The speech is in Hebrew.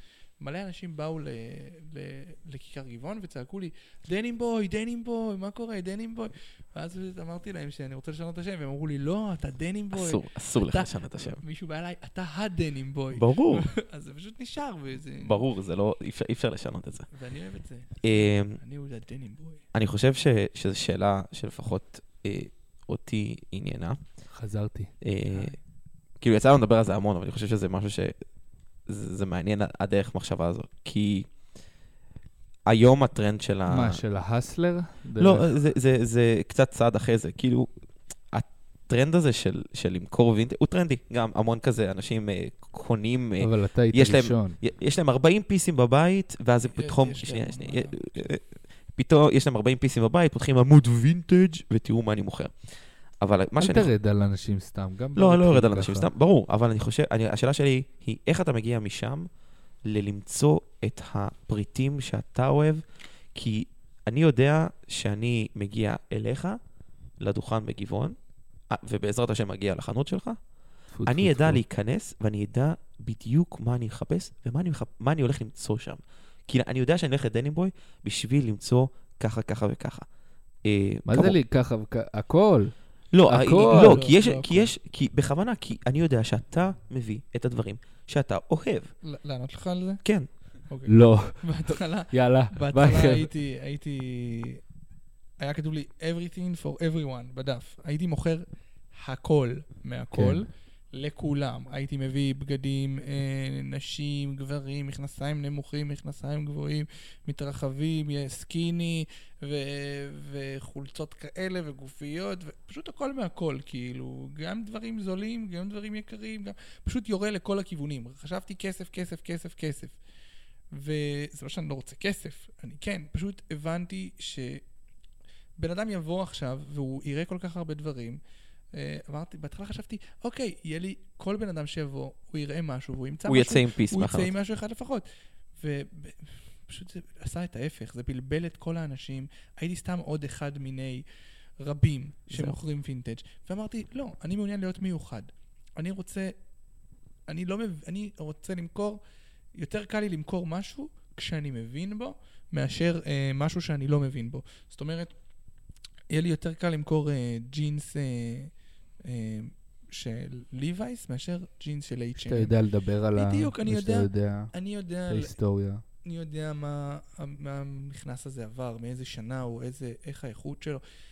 מלא אנשים באו ל, ל, לכיכר גבעון וצעקו לי, דנים בוי, דנים בוי, מה קורה, דנים בוי? ואז אמרתי להם שאני רוצה לשנות את השם, והם אמרו לי, לא, אתה דנים בוי. אסור, אסור לך אתה- לשנות את השם. מישהו בא אליי, אתה הדנים בוי. ברור, אז זה פשוט נשאר, וזה... ברור, זה לא, אי אפשר- אי אפשר לשנות את זה. ואני אוהב את זה. אמ, אני הוא הדנים בוי. אני חושב ש- שזו שאלה שלפחות אה, אותי עניינה. חזרתי. אה, די. כאילו, יצא לנו לדבר על זה המון, אבל אני חושב שזה משהו ש... זה זה מעניין הדרך מחשבה הזו. כי היום הטרנד של ה... מה, של ההסלר? דרך- אה. לא, זה, זה, זה קצת צעד אחרי זה. כאילו, הטרנד הזה של, של למכור וינטג' הוא טרנדי. גם המון כזה אנשים אה, קונים, אה, אבל אתה היית יש להם- ראשון. יש להם 40 פיסים בבית, ואז הם יש- פתחום... יש שנייה, להם, שנייה. אה, אה, אה, פתאום יש להם 40 פיסים בבית, פותחים עמוד וינטג' ותראו מה אני מוכר. אבל מה אל שאני... תרד על אנשים סתם. גם לא, אני לא ברתחיל יורד על אנשים ככה. סתם, ברור, אבל אני חושב, אני, השאלה שלי היא, איך אתה מגיע משם ללמצוא את הפריטים שאתה אוהב? כי אני יודע שאני מגיע אליך, לדוכן בגבעון, אה, ובעזרת השם מגיע לחנות שלך, טפו, אני טפו, אדע טפו. להיכנס ואני אדע בדיוק מה אני מחפש ומה אני, מחפ... מה אני הולך למצוא שם. כי אני יודע שאני הולך לדניבוי בשביל למצוא ככה, ככה וככה. אה, מה כמוך. זה לי ככה וכ- הכל? לא, הכל. הכל. לא, לא, כי יש, לא כי הכל. יש, כי בכוונה, כי אני יודע שאתה מביא את הדברים שאתה אוהב. ל- לענות לך על זה? כן. אוקיי. לא, בהתחלה, יאללה. ביי, בהתחלה חבר'ה. הייתי, הייתי, היה כתוב לי everything for everyone בדף. הייתי מוכר הכל מהכל. לכולם. הייתי מביא בגדים, אה, נשים, גברים, מכנסיים נמוכים, מכנסיים גבוהים, מתרחבים, יא- סקיני, ו- וחולצות כאלה, וגופיות, פשוט הכל מהכל, כאילו, גם דברים זולים, גם דברים יקרים, גם... פשוט יורה לכל הכיוונים. חשבתי כסף, כסף, כסף, כסף. וזה לא שאני לא רוצה כסף, אני כן, פשוט הבנתי שבן אדם יבוא עכשיו והוא יראה כל כך הרבה דברים. אה, אמרתי, בהתחלה חשבתי, אוקיי, יהיה לי, כל בן אדם שיבוא, הוא יראה משהו והוא ימצא הוא משהו. יצא עם פיס הוא יצא מהחנות. עם משהו אחד לפחות. ופשוט זה עשה את ההפך, זה בלבל את כל האנשים. הייתי סתם עוד אחד מיני רבים זהו. שמוכרים וינטג', ואמרתי, לא, אני מעוניין להיות מיוחד. אני רוצה, אני לא מב... אני רוצה למכור, יותר קל לי למכור משהו שאני מבין בו, מאשר אה, משהו שאני לא מבין בו. זאת אומרת, יהיה לי יותר קל למכור אה, ג'ינס אה, אה, של ליווייס מאשר ג'ינס של H&M. שאתה יודע לדבר על ה... בדיוק, אני ושאתה יודע. אה, יודע אני את יודע, ההיסטוריה. אני יודע מה, מה המכנס הזה עבר, מאיזה שנה הוא, איזה, איך האיכות שלו.